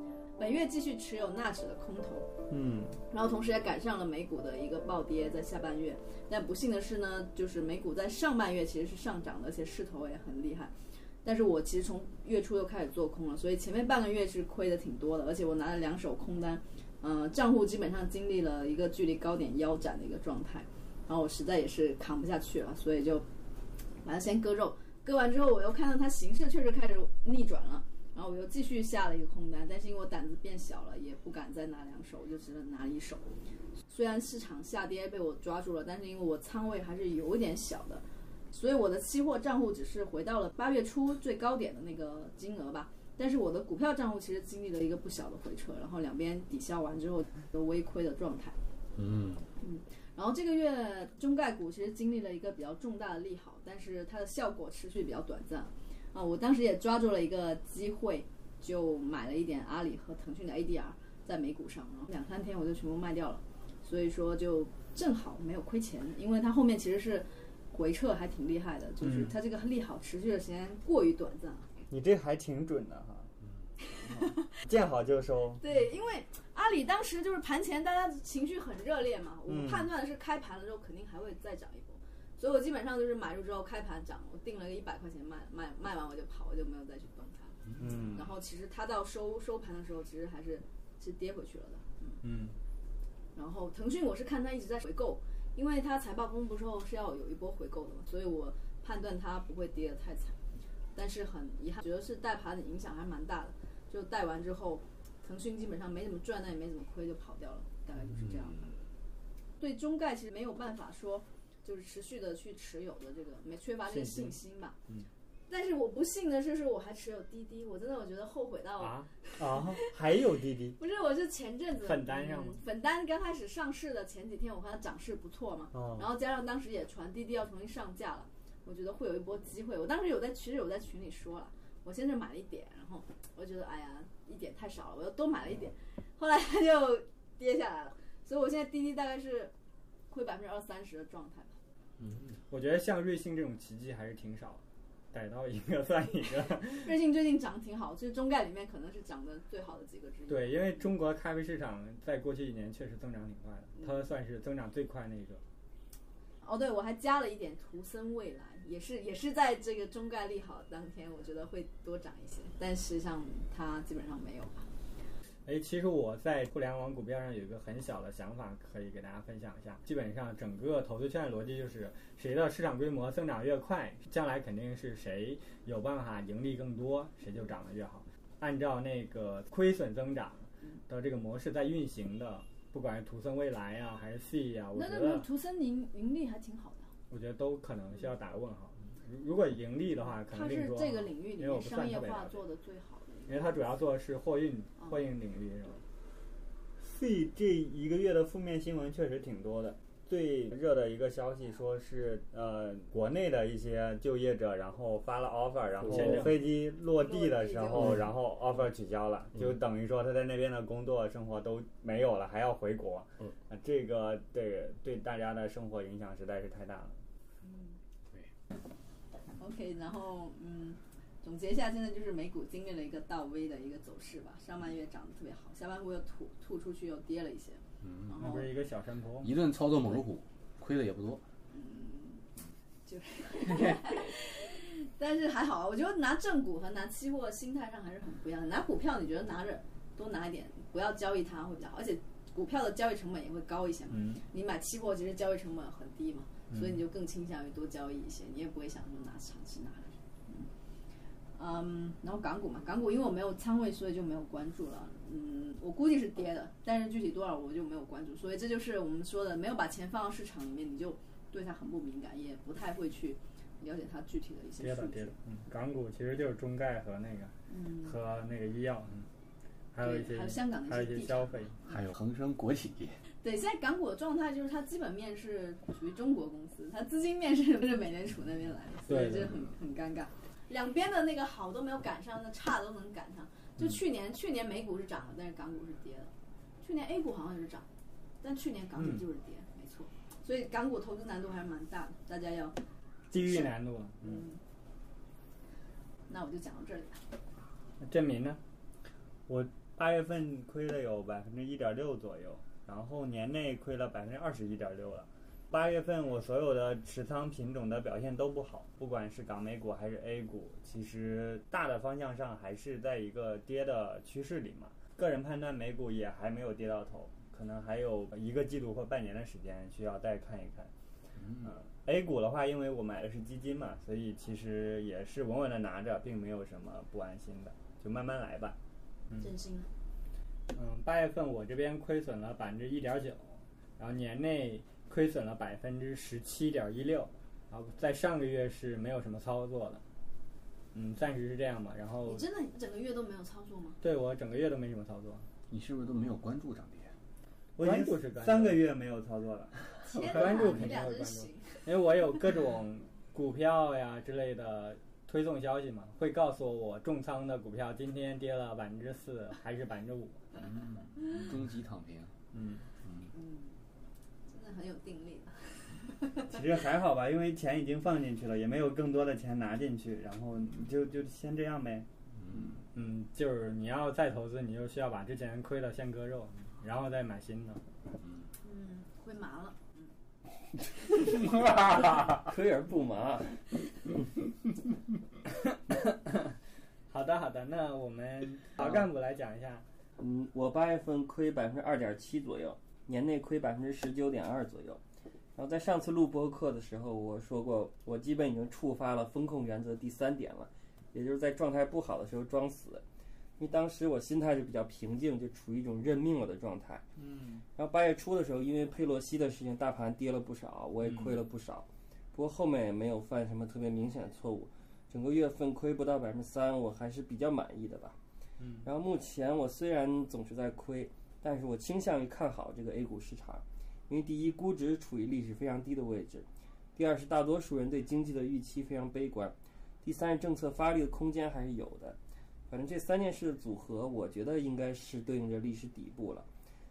本月继续持有纳指的空头，嗯，然后同时也赶上了美股的一个暴跌，在下半月。但不幸的是呢，就是美股在上半月其实是上涨的，而且势头也很厉害。但是我其实从月初又开始做空了，所以前面半个月是亏的挺多的，而且我拿了两手空单，呃，账户基本上经历了一个距离高点腰斩的一个状态，然后我实在也是扛不下去了，所以就把它先割肉，割完之后我又看到它形势确实开始逆转了，然后我又继续下了一个空单，但是因为我胆子变小了，也不敢再拿两手，我就只能拿一手。虽然市场下跌被我抓住了，但是因为我仓位还是有一点小的，所以我的期货账户只是回到了八月初最高点的那个金额吧。但是我的股票账户其实经历了一个不小的回撤，然后两边抵消完之后的微亏的状态。嗯，然后这个月中概股其实经历了一个比较重大的利好，但是它的效果持续比较短暂。啊，我当时也抓住了一个机会，就买了一点阿里和腾讯的 ADR 在美股上，然后两三天我就全部卖掉了，所以说就正好没有亏钱，因为它后面其实是回撤还挺厉害的，就是它这个利好持续的时间过于短暂。你这还挺准的哈， 见好就收。对，因为阿里当时就是盘前大家情绪很热烈嘛，我嗯判断的是开盘了之后肯定还会再涨一波，所以我基本上就是买入之后开盘涨，我定了个一百块钱卖，卖卖完我就跑，我就没有再去动它。嗯然后其实它到收收盘的时候，其实还是是跌回去了的。嗯，然后腾讯我是看它一直在回购，因为它财报公布之后是要有一波回购的嘛，所以我判断它不会跌得太惨。但是很遗憾，觉得是带盘的影响还蛮大的，就带完之后，腾讯基本上没怎么赚，但也没怎么亏，就跑掉了，大概就是这样吧。对中概其实没有办法说，就是持续的去持有的这个没缺乏这个信信心心吧。嗯。但是我不幸的是，是我还持有滴滴，我真的我觉得后悔到啊，啊，还有滴滴，不是，我是前阵子粉单上吗嗯粉单刚开始上市的前几天，我看它涨势不错嘛，哦然后加上当时也传滴滴要重新上架了，我觉得会有一波机会。我当时有在群里有在群里说了，我先是买了一点，然后我觉得哎呀一点太少了，我又多买了一点，后来它就跌下来了，所以我现在滴滴大概是亏百分之二三十的状 态吧。我觉得像瑞幸这种奇迹还是挺少的，逮到一个算一个。瑞幸最近涨挺好，就是中概里面可能是涨得最好的几个之一。对，因为中国咖啡市场在过去一年确实增长挺快的，嗯它算是增长最快那一个。哦，对，我还加了一点图森未来，也是也是在这个中概利好当天，我觉得会多涨一些，但实际上它基本上没有吧。哎，其实我在互联网股票上有一个很小的想法，可以给大家分享一下。基本上整个投资圈的逻辑就是，谁的市场规模增长越快，将来肯定是谁有办法盈利更多，谁就涨得越好。按照那个亏损增长嗯的这个模式在运行的，不管是图森未来呀、还是 C 呀、我那觉那那得图森盈盈利还挺好的，我觉得都可能需要打个问号。如如果盈利的话，可嗯它能另是说这哈个领域里因为我面不算商业特别了化解做的最好的一因个。为它主要做的是货运哦货运领域这种。 C 这一个月的负面新闻确实挺多的。最热的一个消息说是，呃，国内的一些就业者，然后发了 offer，然后签证飞机落地的时落候，地就然后 offer 取消了，嗯就等于说他在那边的工作生活都没有了，还要回国。嗯啊，这个对对大家的生活影响实在是太大了。 OK，然后嗯，总结一下，现在就是美股经历了一个倒 V 的一个走势吧，上半月涨得特别好，下半部又吐吐出去又跌了一些，嗯，然那后不是一个小山坡吗？一顿操作猛如虎，亏的也不多。就是，但是还好啊，我觉得拿正股和拿期货心态上还是很不一样的。拿股票，你觉得拿着多拿一点，不要交易它会比较好，而且股票的交易成本也会高一些嘛。嗯你买期货其实交易成本很低嘛，所以你就更倾向于多交易一些，你也不会想说拿长期拿着。嗯，然后港股嘛，港股因为我没有仓位，所以就没有关注了。嗯，我估计是跌的，但是具体多少我就没有关注，所以这就是我们说的，没有把钱放到市场里面，你就对它很不敏感，也不太会去了解它具体的一些跌数的跌据的。，嗯，港股其实就是中概和那个、嗯，和那个医药，嗯，还有一对些还有香港的一些还有一些消费，还有恒生国企，对，现在港股的状态就是它基本面 是属于中国公司，它资金面是是美联储那边来的，所对以这对很很尴尬。两边的那个好都没有赶上，那差都能赶上。嗯就去年，去年美股是涨了，但是港股是跌的。去年 A 股好像也是涨，但去年港股嗯就是跌，没错。所以港股投资难度还是蛮大的，大家要地域难度。嗯。那我就讲到这里了。证明呢？八月份亏了有百分之一点六左右，然后年内亏了百分之二十一点六了。八月份我所有的持仓品种的表现都不好，不管是港美股还是 A 股，其实大的方向上还是在一个跌的趋势里嘛。个人判断美股也还没有跌到头，可能还有一个季度或半年的时间需要再看一看。嗯，A 股的话，因为我买的是基金嘛，所以其实也是稳稳的拿着，并没有什么不安心的，就慢慢来吧。嗯振兴，嗯，八月份我这边亏损了百分之一点九，然后年内亏损了百分之十七点一六，然后在上个月是没有什么操作的，嗯，暂时是这样吧。然后你真的整个月都没有操作吗？对我整个月都没什么操作，你是不是都没有关注涨跌？我已关注是经关注三个月没有操作了。天哦关哪注，你肯定俩会关真注行。因为哎我有各种股 票呀之类的推送消息嘛，会告诉我重仓的股票今天跌了百分之四还是百分之五，嗯，终极躺平。嗯，嗯，嗯，真的很有定力了。其实还好吧，因为钱已经放进去了，也没有更多的钱拿进去，然后你就就先这样呗。嗯，就是你要再投资，你就需要把之前亏的先割肉，然后再买新的。嗯，会麻了。亏而不麻。好的，好的，那我们老干部来讲一下，嗯，我八月份亏百分之二点七左右，年内亏百分之十九点二左右。然后在上次录播客的时候，我说过，我基本已经触发了风控原则第三点了，也就是在状态不好的时候装死。因为当时我心态就比较平静，就处于一种认命了的状态。嗯。然后八月初的时候，因为佩洛西的事情，大盘跌了不少，我也亏了不少。不过后面也没有犯什么特别明显的错误，整个月份亏不到百分之三，我还是比较满意的吧。然后目前我虽然总是在亏，但是我倾向于看好这个 A 股市场，因为第一，估值处于历史非常低的位置；第二是大多数人对经济的预期非常悲观；第三是政策发力的空间还是有的。反正这三件事的组合，我觉得应该是对应着历史底部了。